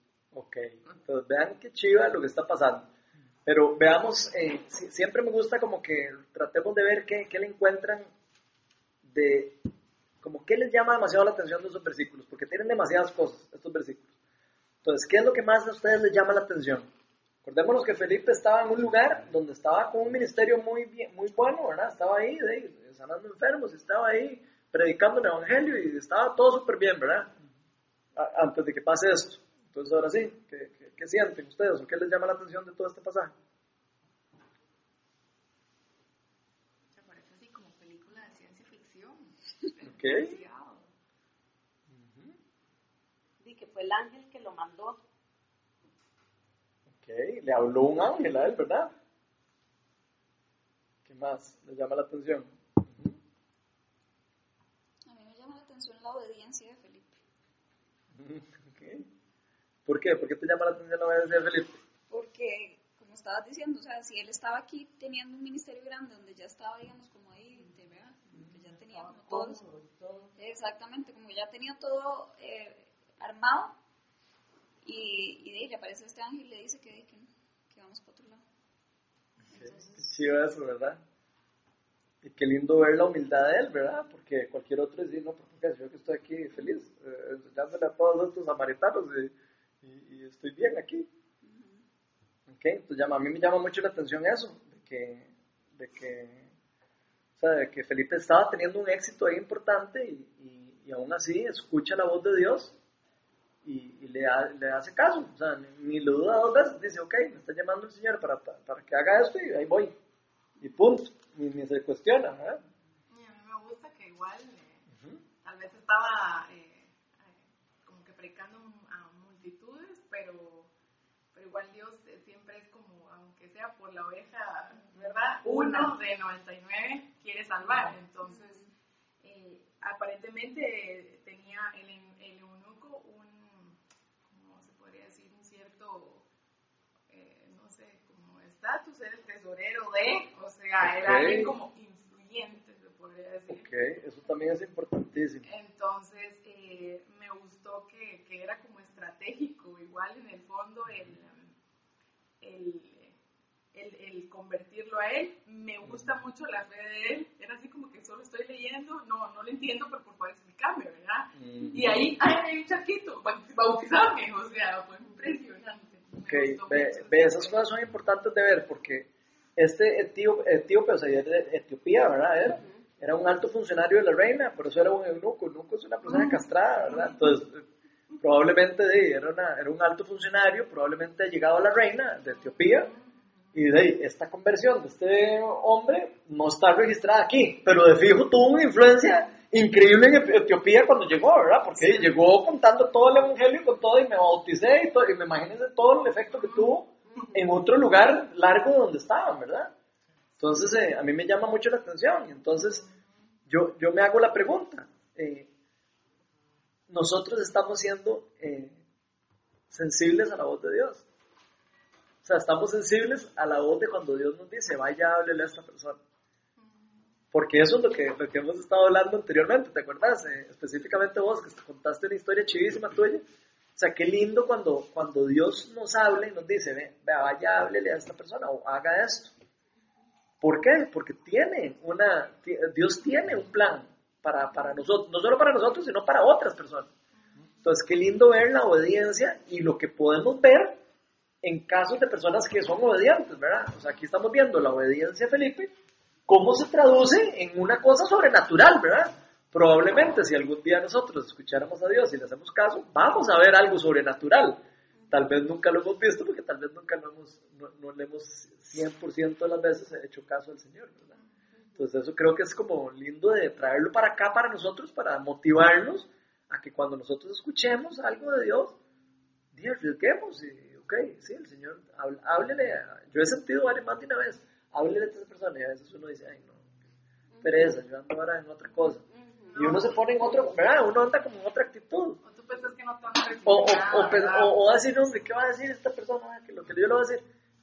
Ok, entonces vean qué chiva lo que está pasando. Pero veamos, eh, siempre me gusta como que tratemos de ver qué, qué, le encuentran de, como qué les llama demasiado la atención de esos versículos, porque tienen demasiadas cosas estos versículos. Entonces, ¿qué es lo que más a ustedes les llama la atención? Acordémonos que Felipe estaba en un lugar donde estaba con un ministerio muy, bien, muy bueno, ¿verdad? Estaba ahí, sanando enfermos, estaba ahí predicando el Evangelio y estaba todo súper bien, ¿verdad? antes de que pase esto. Entonces, ahora sí, ¿qué, qué, sienten ustedes o qué les llama la atención de todo este pasaje? Se parece así como película de ciencia ficción. Ok. Sí, que fue el ángel que lo mandó. Ok, le habló un ángel a él, ¿verdad? ¿Qué más les llama la atención? A mí me llama la atención la obediencia de Felipe. Okay. ¿Por qué? ¿Por qué te llama la atención la obediencia de Felipe? Porque, como estabas diciendo, o sea, si él estaba aquí teniendo un ministerio grande donde ya estaba, digamos, como ahí, ¿verdad? que ya tenía como todos, exactamente, como ya tenía todo eh, armado, y, y de ahí le aparece este ángel y le dice que, que, que vamos para otro lado. Entonces, sí, eso, ¿verdad? y qué lindo ver la humildad de él, ¿verdad? Porque cualquier otro dice, no, porque yo que estoy aquí feliz, eh, enseñándole a todos estos samaritanos y estoy bien aquí. ¿Ok? Entonces llama, a mí me llama mucho la atención eso, de que, de que, o sea, de que Felipe estaba teniendo un éxito ahí importante y, y, y aún así escucha la voz de Dios y, y le, ha- le hace caso, o sea, ni, lo duda dos veces, dice, ok, me está llamando el Señor para, para que haga esto y ahí voy, y punto, ni, se cuestiona, ¿verdad? Y a mí me gusta que igual, eh, Ujú. tal vez estaba eh, eh, como que predicando a multitudes, pero, pero igual Dios eh, siempre es como, aunque sea por la oveja, ¿verdad? Uno de 99 quiere salvar. Entonces, eh, aparentemente tenía el, el eunuco un, ¿cómo se podría decir? Un cierto, eh, no sé, como estatus, era el tesorero de, o sea, era Ok. alguien como influyente, se podría decir. Ok, eso también es importantísimo. Entonces, eh, me gustó que, que era como estratégico, igual en el fondo, el, el, el, el convertirlo a él. Me gusta mucho la fe de él. Era así como que solo estoy leyendo, no, no lo entiendo, pero por favor explícame, ¿verdad? Mm. Y ahí, ay, hay un charquito, bautizarme, o sea, fue impresionante. Ok, ve, esas cosas son importantes de ver porque este etío- etíope, o sea, de Etiopía, ¿verdad? Era, era un alto funcionario de la reina, por eso era un eunuco. Eunuco es una persona castrada, ¿verdad? Entonces, probablemente de, era, una- era un alto funcionario, probablemente ha llegado a la reina de Etiopía y de esta conversión de este hombre no está registrada aquí, pero de fijo tuvo una influencia increíble en Etiopía cuando llegó, ¿verdad? Porque llegó contando todo el evangelio con todo y me bauticé y, todo, y me imagínense todo el efecto que tuvo en otro lugar largo de donde estaban, ¿verdad? Entonces, eh, a mí me llama mucho la atención entonces yo, yo me hago la pregunta, eh, nosotros estamos siendo eh, sensibles a la voz de Dios. O sea, estamos sensibles a la voz de cuando Dios nos dice, vaya, háblele a esta persona. Porque eso es lo que, lo que hemos estado hablando anteriormente, ¿te acuerdas? Eh, específicamente vos, que te contaste una historia chivísima tuya. O sea, qué lindo cuando, cuando Dios nos habla y nos dice, ve, vaya, háblele a esta persona o haga esto. ¿Por qué? Porque tiene una, Dios tiene un plan para, para nosotros, no solo para nosotros, sino para otras personas. Entonces, qué lindo ver la obediencia y lo que podemos ver en casos de personas que son obedientes, ¿verdad? O sea, aquí estamos viendo la obediencia Felipe, cómo se traduce en una cosa sobrenatural, ¿verdad? Probablemente si algún día nosotros escucháramos a Dios y le hacemos caso, vamos a ver algo sobrenatural. Tal vez nunca lo hemos visto porque tal vez nunca lo hemos, no, no le hemos 100% de las veces hecho caso al Señor, ¿verdad? Entonces eso creo que es como lindo de traerlo para acá para nosotros, para motivarnos a que cuando nosotros escuchemos algo de Dios, y arriesguemos y, ok, sí, el Señor, háblele, yo he sentido varias más de una vez, háblele a esa persona y a veces uno dice, ay no, pereza, yo ando ahora en otra cosa. Y uno se pone en otro, ¿verdad? Uno anda como en otra actitud. O tú pensás que no te van a O, o, o, o- o decir, hombre, ¿qué va a decir esta persona? Que lo que yo le voy a decir.